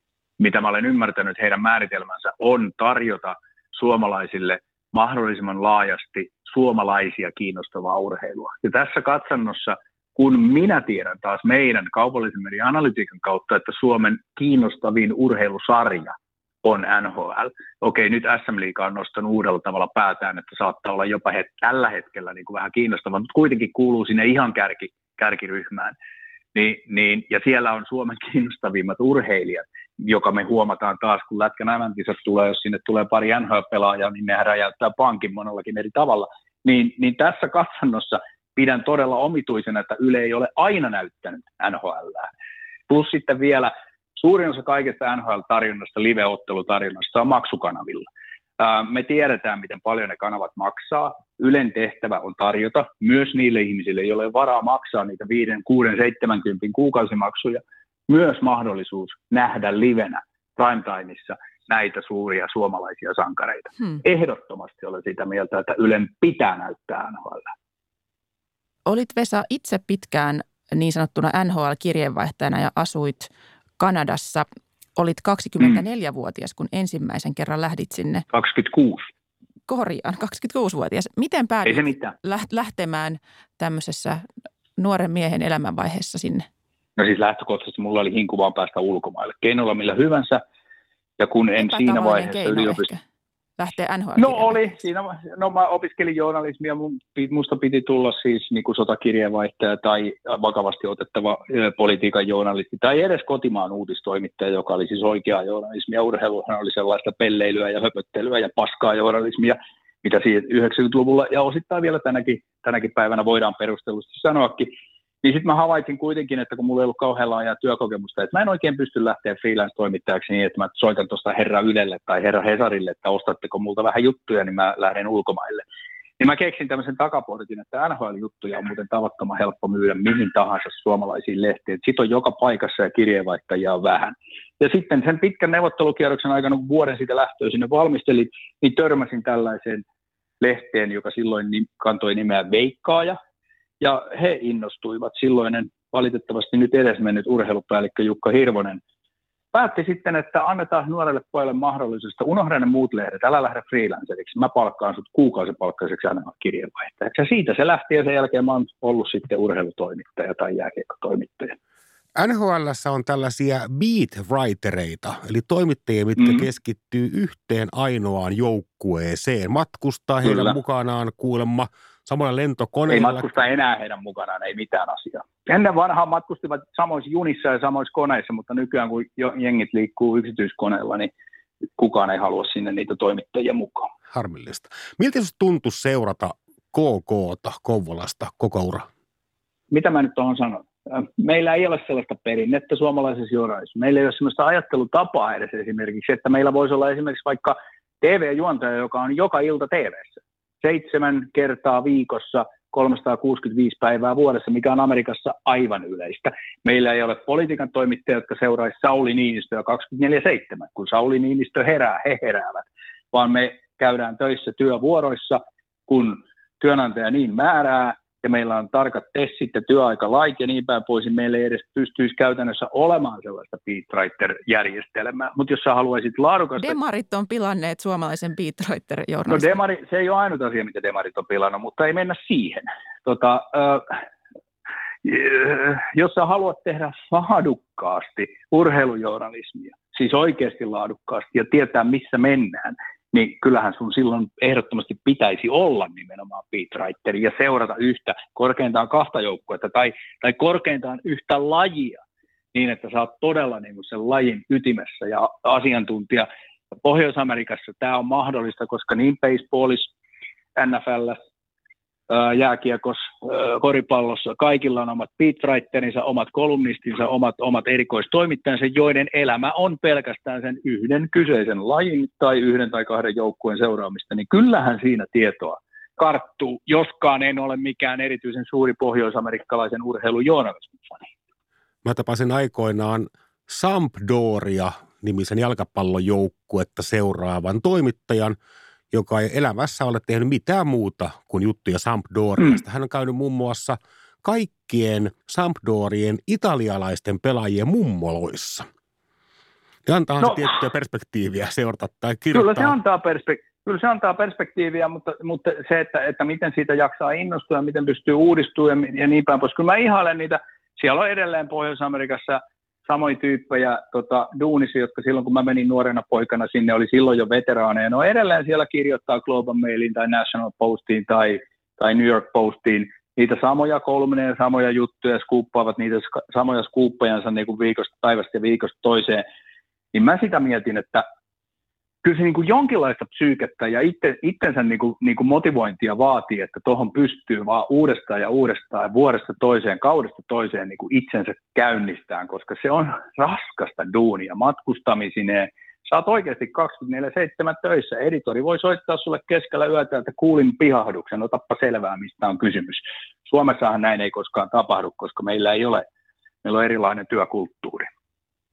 Mitä mä olen ymmärtänyt, heidän määritelmänsä on tarjota suomalaisille mahdollisimman laajasti suomalaisia kiinnostavaa urheilua. Ja tässä katsannossa – kun minä tiedän taas meidän kaupallisen median analytiikan kautta, että Suomen kiinnostavin urheilusarja on NHL. Okei, nyt SM Liiga on nostanut uudella tavalla päätään, että saattaa olla jopa het- tällä hetkellä niin kuin vähän kiinnostava, mutta kuitenkin kuuluu sinne ihan kärki, kärkiryhmään. niin, niin, ja siellä on Suomen kiinnostavimmat urheilijat, joka me huomataan taas, kun Lätkän MMKisat tulee, jos sinne tulee pari NHL-pelaajaa, niin nehän räjäyttää pankin monellakin eri tavalla. Niin, niin tässä katsannossa pidän todella omituisena, että Yle ei ole aina näyttänyt NHL. Plus sitten vielä suurin osa kaikesta NHL-tarjonnasta, live-ottelutarjonnasta on maksukanavilla. Me tiedetään, miten paljon ne kanavat maksaa. Ylen tehtävä on tarjota myös niille ihmisille, joille ei ole varaa maksaa niitä 5, 6, 70 kuukausimaksuja, myös mahdollisuus nähdä livenä primetimeissa näitä suuria suomalaisia sankareita. Hmm. Ehdottomasti olen sitä mieltä, että Ylen pitää näyttää NHL. Olit Vesa itse pitkään niin sanottuna NHL-kirjeenvaihtajana ja asuit Kanadassa. Olit 24-vuotias, mm. kun ensimmäisen kerran lähdit sinne. 26. Korjaan, 26-vuotias. Miten päädyit lähtemään tämmöisessä nuoren miehen elämänvaiheessa sinne? No siis lähtökohtaisesti mulla oli hinku vaan päästä ulkomaille. Keinolla millä hyvänsä. Ja kun en siinä vaiheessa yliopistossa lähteä NHL? No oli, siinä, no mä opiskelin journalismia, mun, musta piti tulla siis niin kuin sotakirjeenvaihtaja tai vakavasti otettava politiikan journalisti tai edes kotimaan uutistoimittaja, joka oli siis oikeaa journalismia. Urheiluhan oli sellaista pelleilyä ja höpöttelyä ja paskaa journalismia, mitä siitä 90-luvulla ja osittain vielä tänäkin, tänäkin päivänä voidaan perustellusti sanoakin. Niin sitten mä havaitsin kuitenkin, että kun mulla ei ollut kauhean laajaa työkokemusta, että mä en oikein pysty lähteä freelance-toimittajaksi niin, että mä soitan tuosta herra Ylelle tai herra Hesarille, että ostatteko multa vähän juttuja, niin mä lähden ulkomaille. Niin mä keksin tämmöisen takaportin, että NHL-juttuja on muuten tavattoman helppo myydä mihin tahansa suomalaisiin lehtiin. Sitten on joka paikassa ja kirjeenvaihtajia on vähän. Ja sitten sen pitkän neuvottelukierroksen aikana, kun vuoden siitä lähtöä sinne valmistelin, niin törmäsin tällaiseen lehteen, joka silloin kantoi nimeä Veikkaaja, ja he innostuivat. Silloinen valitettavasti nyt edesmennyt urheilupäällikkö Jukka Hirvonen päätti sitten, että annetaan nuorelle pojalle mahdollisuus, unohda ne muut lehdet, älä lähde freelanceriksi, mä palkkaan sut kuukausipalkkaiseksi aina kirjeenvaihtajaksi. Ja siitä se lähti ja sen jälkeen mä oon ollut sitten urheilutoimittaja tai jääkiekkotoimittaja. NHL on tällaisia beat writereita, eli toimittajia, mitkä mm-hmm. keskittyy yhteen ainoaan joukkueeseen. Matkustaa heidän Kyllä. mukanaan kuulemma samoilla lentokoneilla. Ei matkusta enää heidän mukanaan, ei mitään asiaa. Ennen vanhaa matkustivat samoissa junissa ja samoissa koneissa, mutta nykyään kun jengit liikkuu yksityiskoneilla, niin kukaan ei halua sinne niitä toimittajia mukaan. Harmillista. Miltä se tuntui seurata KKta Kouvolasta koko ura? Mitä mä nyt tuohon sanon? Meillä ei ole sellaista perinnettä suomalaisessa journalismissa. Meillä ei ole sellaista ajattelutapaa edes esimerkiksi, että meillä voisi olla esimerkiksi vaikka TV-juontaja, joka on joka ilta TVssä seitsemän kertaa viikossa 365 päivää vuodessa, mikä on Amerikassa aivan yleistä. Meillä ei ole politiikan toimittajia, jotka seuraisivat Sauli Niinistöä 24-7. Kun Sauli Niinistö herää, he heräävät. Vaan me käydään töissä työvuoroissa, kun työnantaja niin määrää, ja meillä on tarkat tessit ja työaikalait ja niin päin pois, niin meillä ei edes pystyisi käytännössä olemaan sellaista beatwriter-järjestelmää. Mutta jos sä haluaisit laadukasta... Demarit on pilanneet suomalaisen beatwriter No demari, se ei ole ainut asia, mitä demarit on pilannut, mutta ei mennä siihen. Tota, äh, jos sä haluat tehdä laadukkaasti urheilujournalismia, siis oikeasti laadukkaasti ja tietää, missä mennään, niin kyllähän sun silloin ehdottomasti pitäisi olla nimenomaan beatwriter ja seurata yhtä, korkeintaan kahta joukkuetta tai, tai korkeintaan yhtä lajia niin, että sä oot todella niin kuin sen lajin ytimessä ja asiantuntija. Pohjois-Amerikassa tämä on mahdollista, koska niin baseballissa, NFL, jääkiekos, koripallossa, kaikilla on omat beatwriterinsa, omat kolumnistinsa, omat, omat erikoistoimittajansa, joiden elämä on pelkästään sen yhden kyseisen lajin tai yhden tai kahden joukkueen seuraamista, niin kyllähän siinä tietoa karttuu, joskaan en ole mikään erityisen suuri pohjoisamerikkalaisen urheilujournalismin. Mä tapasin aikoinaan Sampdoria nimisen jalkapallojoukkuetta seuraavan toimittajan – joka ei elämässä ole tehnyt mitään muuta kuin juttuja Sampdoriasta. Mm. Hän on käynyt muun muassa kaikkien Sampdorien italialaisten pelaajien mummoloissa. Ja antaa no, tiettyä perspektiiviä seurata tai kirjoittaa. Kyllä se antaa, perspek- kyllä se antaa perspektiiviä, mutta, mutta se, että, että miten siitä jaksaa innostua ja miten pystyy uudistumaan ja, ja niin päin pois. Kyllä mä ihailen niitä, siellä on edelleen Pohjois-Amerikassa – samoin tyyppejä tota, duunissa, jotka silloin kun mä menin nuorena poikana sinne, oli silloin jo veteraaneja. No edelleen siellä kirjoittaa Global Mailiin tai National Postiin tai, tai New York Postiin niitä samoja kolmineja, samoja juttuja, skuuppaavat niitä samoja skuuppejansa niin kuin viikosta päivästä ja viikosta toiseen, niin mä sitä mietin, että kyllä se niin kuin jonkinlaista psyykettä ja itse, itsensä niin kuin, niin kuin motivointia vaatii, että tuohon pystyy vaan uudestaan ja uudestaan ja vuodesta toiseen, kaudesta toiseen niin kuin itsensä käynnistään, koska se on raskasta duunia matkustamisineen. Sä oot oikeasti 24-7 töissä. Editori voi soittaa sulle keskellä yötä, että kuulin pihahduksen, otappa selvää, mistä on kysymys. Suomessahan näin ei koskaan tapahdu, koska meillä ei ole, meillä on erilainen työkulttuuri